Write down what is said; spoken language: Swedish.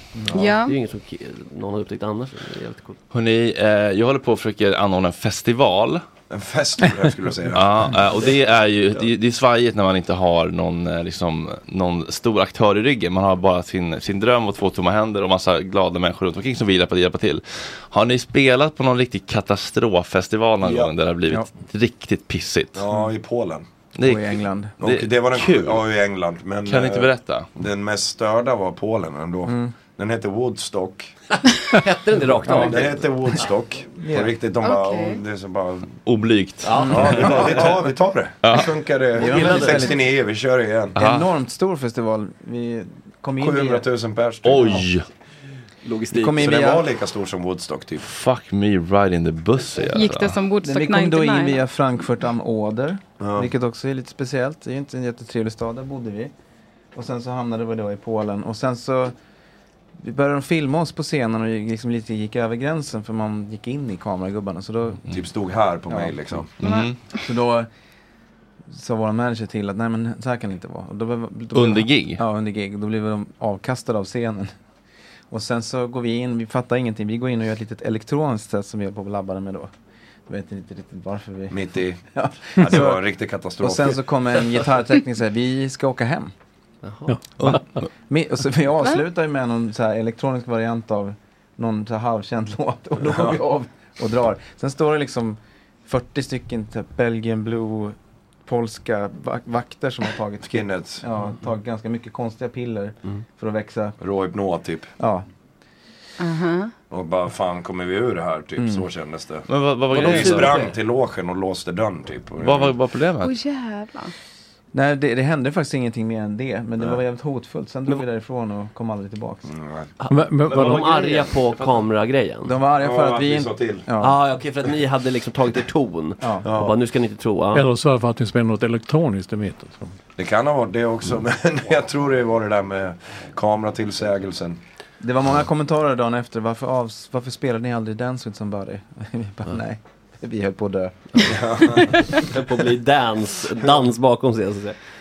Ja. Det är ju inget som ki- någon har upptäckt annars. Det är jävligt coolt. Hörrni, eh, jag håller på och försöker anordna en festival. En festival skulle jag säga. ja, eh, och det är ju det, det är svajigt när man inte har någon, eh, liksom, någon stor aktör i ryggen. Man har bara sin, sin dröm och två tomma händer och massa glada människor runt omkring som vill hjälpa, hjälpa till. Har ni spelat på någon riktig katastroffestival någon Ja. gång där det har blivit Ja. riktigt pissigt? Ja, i Polen. Det- Och i England. Och det- det, var den kul. Ja, i England. Men, Kan ni inte eh, berätta? Den mest störda var Polen ändå. Mm. Den hette Woodstock. hette den det rakt Ja, av? den hette Woodstock. Ja. På riktigt, de bara, Okej. det är så bara... Oblygt. Ja, det är bara, vi, tar, vi tar det. Ja. Det funkade Vi gillade det. 69, vi kör igen. Enormt stor festival. Vi kom in 700 i... 000 pers. typ. Oj! Logistik. Så Kom in den via- var lika stor som Woodstock typ. Fuck me right in the pussy. Gick det som Woodstock Vi kom då 99? in via Frankfurt am Oder, vilket också är lite speciellt. Det är ju inte en jättetrevlig stad, där bodde vi. Och sen så hamnade vi då i Polen och sen så vi började de filma oss på scenen och liksom lite gick över gränsen för man gick in i kameragubbarna. Så då, Typ stod här på mig, liksom. Mm. Så då sa vår manager till att nej men så här kan det inte vara. Och då, blev- då, Under gig? Ja, under gig. Då blev de avkastade av scenen. Och sen så går vi in, vi fattar ingenting. Vi går in och gör ett litet elektroniskt test som vi höll på och labbade med då. Jag vet inte riktigt varför vi... Mitt i. Ja, det var en riktig katastrof. Och sen så kom en gitarrtekniker och sa vi ska åka hem. Va? Men- Och så vi avslutar ju med någon så här elektronisk variant av någon så här halvkänd låt och då går vi av och drar. Sen står det liksom 40 stycken typ Belgian Blue polska vak- vakter som har tagit Skinheads. Ja, tagit ganska mycket konstiga piller Mm. för att växa. Råhypnot typ. Ja. Och bara fan kommer vi ur det här typ, så kändes det. Men vad- vad var och de grejen? sprang till logen och låste dörren typ. Vad var var problemet? Åh jävlar. Nej, det, det hände faktiskt ingenting mer än det. Men det Nej. var jävligt hotfullt. Sen drog vi därifrån och kom aldrig tillbaka. Ah, Men- men var de arga på kameragrejen? De var arga för att vi sa inte... Ja, Ja. okej för att ni hade liksom tagit er ton. Ja. Och bara nu ska ni inte tro. Ja. Eller så var det för att ni spelade något elektroniskt i mitten. Det kan ha varit det också men jag tror det var det där med kameratillsägelsen. Det var många kommentarer dagen efter. Varför, avs- varför spelade ni aldrig Dance with somebody? vi bara, nej. Vi höll på att dö. Höll på att bli dans, dans bakom sig. Så att säga.